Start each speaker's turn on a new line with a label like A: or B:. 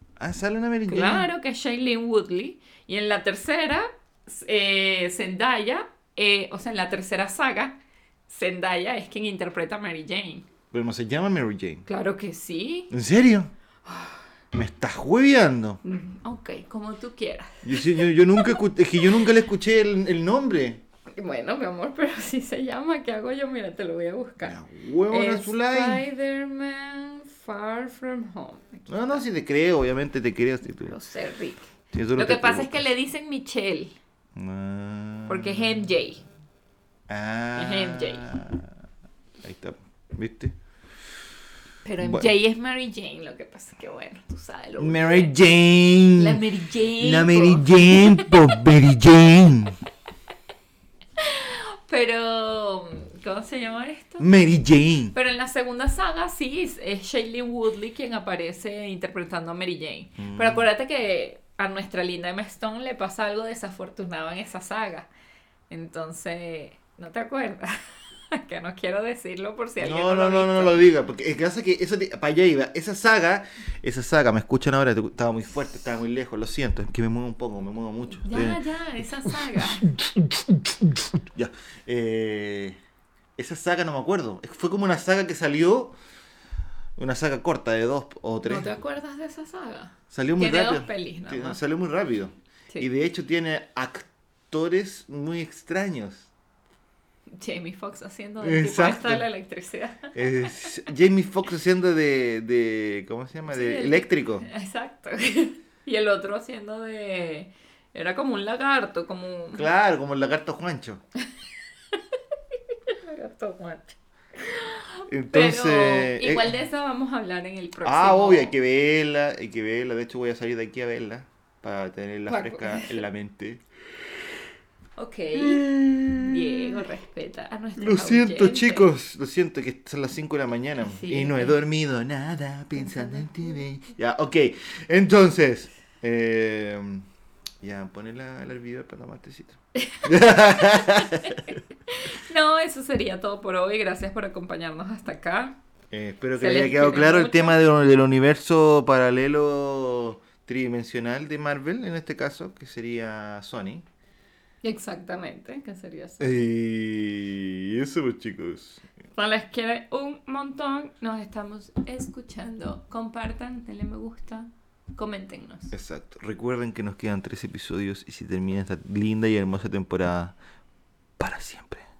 A: Ah, sale una Mary Jane.
B: Claro que es Shailene Woodley. Y en la tercera, eh, Zendaya, eh, o sea, en la tercera saga, Zendaya es quien interpreta a Mary Jane.
A: Pero no se llama Mary Jane.
B: Claro que sí.
A: ¿En serio? Me estás hueveando.
B: Mm, Ok, como tú quieras.
A: Yo, sí- yo- yo nunca escu- es que yo nunca le escuché el, el nombre.
B: Bueno, mi amor, pero si se llama, ¿qué hago yo? Mira, te lo voy a buscar. Eh,
A: La huevona Zulay.
B: Spider-Man Far From Home. Aquí
A: No, no, si te creo, obviamente te creo. si tú-
B: Lo sé, Rick.
A: si tú no
B: Lo
A: te
B: que pasa es que
A: equivocas.
B: le dicen Michelle,
A: Ah.
B: porque es MJ.
A: Ah.
B: Es MJ.
A: Ahí está. ¿Viste?
B: Pero MJ
A: Bueno.
B: es Mary Jane, lo que pasa es que, bueno, tú sabes lo
A: Mary
B: La
A: Jane.
B: Mary Jane.
A: Mm. La
B: po.
A: Mary Jane. po, Mary Jane.
B: Pero, ¿cómo se llama esto?
A: Mary Jane.
B: Pero en la segunda saga sí es, es Shailene Woodley quien aparece interpretando a Mary Jane.
A: Mm.
B: Pero acuérdate que a nuestra linda Emma Stone le pasa algo desafortunado en esa saga. Entonces, ¿no te acuerdas? que no quiero decirlo por si alguien
A: No, no,
B: lo
A: no,
B: ha
A: no
B: visto.
A: lo diga, porque es que pasa que eso para allá iba, esa saga, esa saga, me escuchan ahora, te- estaba muy fuerte, estaba muy lejos, lo siento, es que me muevo un poco, me muevo mucho.
B: Ya,
A: estoy-
B: ya, esa saga.
A: ya. Eh, esa saga no me acuerdo, es- fue como una saga que salió, una saga corta de dos o tres.
B: ¿No te acuerdas de esa saga?
A: Salió muy
B: Tiene
A: rápido.
B: dos pelis nada
A: Sí,
B: más.
A: Salió muy rápido.
B: Sí.
A: Y de hecho tiene actores muy extraños.
B: Jamie Foxx haciendo del tipo
A: Exacto.
B: esta de la electricidad.
A: Es Jamie Foxx haciendo de, de- ¿cómo se llama?
B: Sí,
A: de
B: el-
A: eléctrico.
B: Exacto. Y el otro haciendo de. Era como un lagarto, como un
A: Claro, como el lagarto Juancho.
B: lagarto muerto.
A: Entonces,
B: Pero igual
A: eh,
B: de eso vamos a hablar en el próximo.
A: Ah, obvio, hay que verla, hay que verla. De hecho, voy a salir de aquí a verla para tenerla
B: Paco.
A: fresca en la mente.
B: Ok.
A: Mm.
B: Diego, respeta a nuestro
A: Lo siento, chicos. Lo siento, que son las 5 de la mañana.
B: Sí.
A: Y no he dormido nada pensando en ti. Ya, ok. Entonces. eh, ya, pone la, el video para la matecita.
B: No, eso sería todo por hoy. Gracias por acompañarnos hasta acá.
A: Eh, espero que
B: Se
A: le haya
B: les
A: quedado
B: quiere
A: claro el
B: mucho.
A: tema de- del universo paralelo tridimensional de Marvel, en este caso, que sería Sony.
B: Exactamente, que sería eso.
A: Y eso, pues, chicos.
B: Se les quiere un montón. Nos estamos escuchando. Compartan, denle me gusta, coméntenos.
A: Exacto. Recuerden que nos quedan tres episodios y si termina esta linda y hermosa temporada para siempre.